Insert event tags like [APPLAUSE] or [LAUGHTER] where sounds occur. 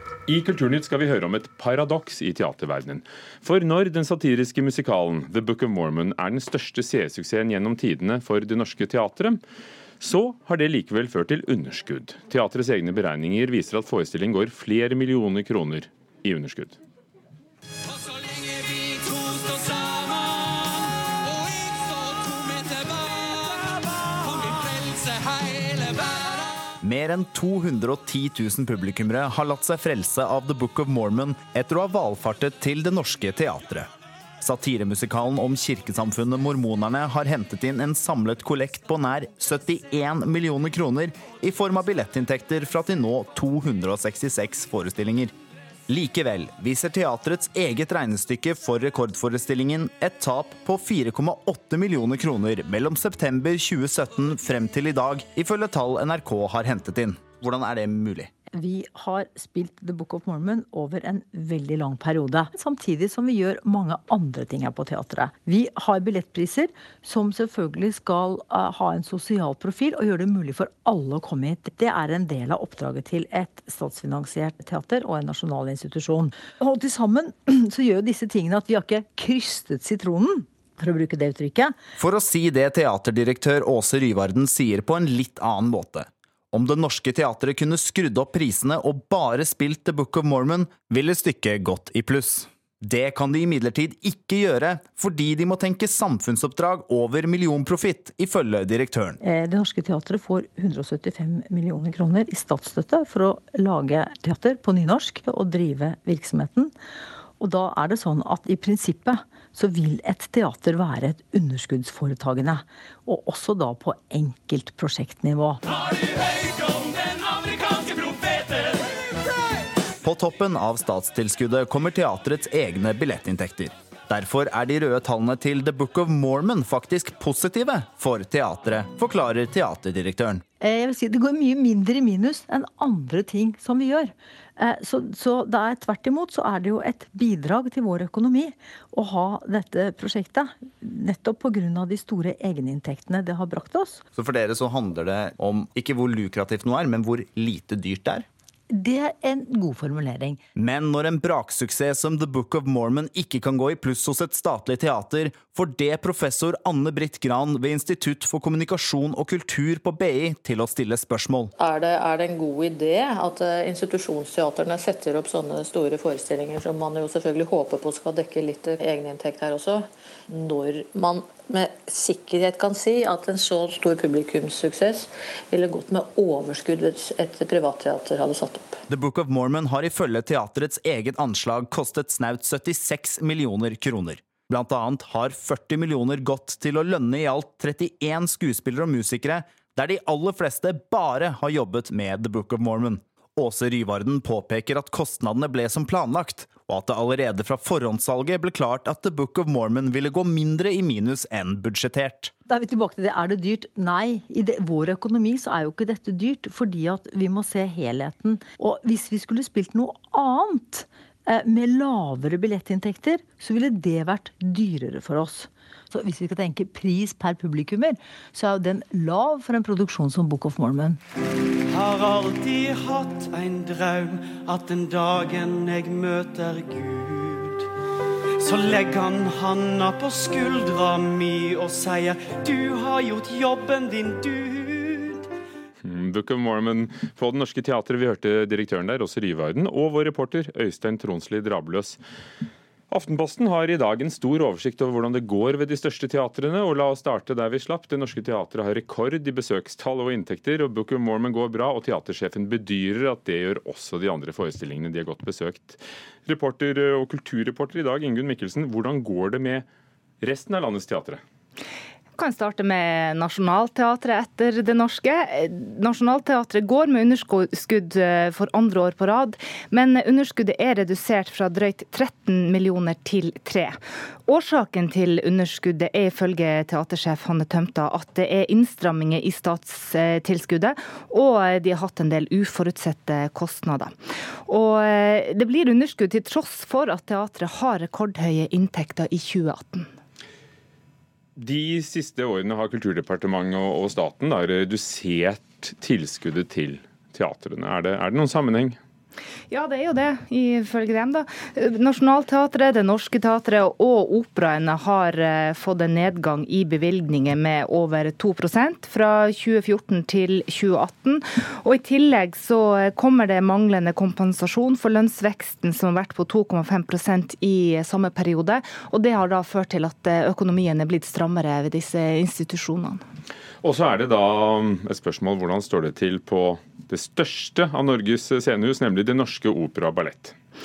I Kulturnytt skal vi høre om et paradoks i teaterverdenen. For når den satiriske musikalen The Book of Mormon er den største seersuksessen gjennom tidene for det norske teatret, så har det likevel ført til underskudd. Teatrets egne beregninger viser at forestillingen går flere millioner kroner i underskudd. Mer enn 210 000 publikummere har latt seg frelse av The Book of Mormon etter å ha valfartet til Det Norske Teatret. Satiremusikalen om kirkesamfunnet Mormonerne har hentet inn en samlet kollekt på nær 71 millioner kroner i form av billettinntekter fra til nå 266 forestillinger. Likevel viser teatrets eget regnestykke for rekordforestillingen et tap på 4,8 millioner kroner mellom september 2017 frem til i dag, ifølge tall NRK har hentet inn. Hvordan er det mulig? Vi har spilt The Book of Mormon over en veldig lang periode. Samtidig som vi gjør mange andre ting her på teatret. Vi har billettpriser som selvfølgelig skal eh, ha en sosial profil og gjøre det mulig for alle å komme hit. Det er en del av oppdraget til et statsfinansiert teater og en nasjonal institusjon. Og til sammen [CLEARS THROAT] så gjør jo disse tingene at vi har ikke krystet sitronen. For å bruke det uttrykket. For å si det teaterdirektør Åse Ryvarden sier på en litt annen måte. Om Det Norske Teatret kunne skrudd opp prisene og bare spilt The Book of Mormon, ville stykket gått i pluss. Det kan de imidlertid ikke gjøre, fordi de må tenke samfunnsoppdrag over millionprofitt, ifølge direktøren. Eh, Det Norske Teatret får 175 millioner kroner i statsstøtte for å lage teater på nynorsk og drive virksomheten. Og da er det sånn at i prinsippet så vil et teater være et underskuddsforetagende. Og også da på enkeltprosjektnivå. Har? På toppen av statstilskuddet kommer teatrets egne billettinntekter. Derfor er de røde tallene til The Book of Mormon faktisk positive for teatret, forklarer teaterdirektøren. Eh, Jeg vil si Det går mye mindre i minus enn andre ting som vi gjør. Eh, Så, så er tvert imot så er det jo et bidrag til vår økonomi å ha dette prosjektet. Nettopp pga. de store egeninntektene det har brakt oss. Så for dere så handler det om ikke hvor lukrativt noe er, men hvor lite dyrt det er? Det er en god formulering. Men når en braksuksess som The Book of Mormon ikke kan gå i pluss hos et statlig teater, får det professor Anne Britt Gran ved Institutt for kommunikasjon og kultur på BI til å stille spørsmål. Er det, er det en god idé at eh, institusjonsteaterne setter opp sånne store forestillinger som man jo selvfølgelig håper på skal dekke litt eh, egeninntekt her også, når man med sikkerhet kan si at en så stor publikumssuksess ville gått med overskudd et privatteater hadde satt opp? The Book of Mormon har ifølge teaterets eget anslag kostet snaut 76 millioner kroner. Blant annet har 40 millioner gått til å lønne i alt 31 skuespillere og musikere, der de aller fleste bare har jobbet med The Book of Mormon. Åse Ryvarden påpeker at kostnadene ble som planlagt, og at det allerede fra forhåndssalget ble klart at The Book of Mormon ville gå mindre i minus enn budsjettert. Da er vi tilbake til det. Er det dyrt? Nei. I det, vår økonomi så er jo ikke dette dyrt, fordi at vi må se helheten. Og hvis vi skulle spilt noe annet, eh, med lavere billettinntekter, så ville det vært dyrere for oss. Så hvis vi skal tenke pris per publikummer, så er jo den lav for en produksjon som Book of Mormon. Har alltid hatt en drøm at den dagen jeg møter Gud Så legger han handa på skuldra mi og sier Du har gjort jobben din, dude Mm, Book of Mormon på Det Norske Teatret. Vi hørte direktøren der, også Ryvarden, og vår reporter Øystein Tronsli Drabløs. Aftenposten har i dag en stor oversikt over hvordan det går ved de største teatrene. og La oss starte der vi slapp. Det Norske Teatret har rekord i besøkstall og inntekter. og Book of Mormon går bra, og teatersjefen bedyrer at det gjør også de andre forestillingene de har godt besøkt. Reporter og kulturreporter i dag, Ingunn Mikkelsen, hvordan går det med resten av landets teatre? Kan starte med Nationaltheatret etter Det Norske. Nationaltheatret går med underskudd eh, for andre år på rad, men underskuddet er redusert fra drøyt 13 millioner til 3. Årsaken til underskuddet er ifølge teatersjef Hanne Tømta at det er innstramminger i statstilskuddet, og de har hatt en del uforutsette kostnader. Og eh, det blir underskudd til tross for at teatret har rekordhøye inntekter i 2018. De siste årene har Kulturdepartementet og staten da redusert tilskuddet til teatrene. Er det, er det noen sammenheng? Ja, det er jo det, ifølge dem. da. Nationaltheatret, Det Norske Teatret og operaene har eh, fått en nedgang i bevilgninger med over 2% fra 2014 til 2018. Og I tillegg så kommer det manglende kompensasjon for lønnsveksten som har vært på 2,5% i samme periode. og Det har da ført til at eh, økonomien er blitt strammere ved disse institusjonene. Og så er det da et spørsmål hvordan står det til på det største av Norges scenehus, nemlig Det Norske Opera Ballett.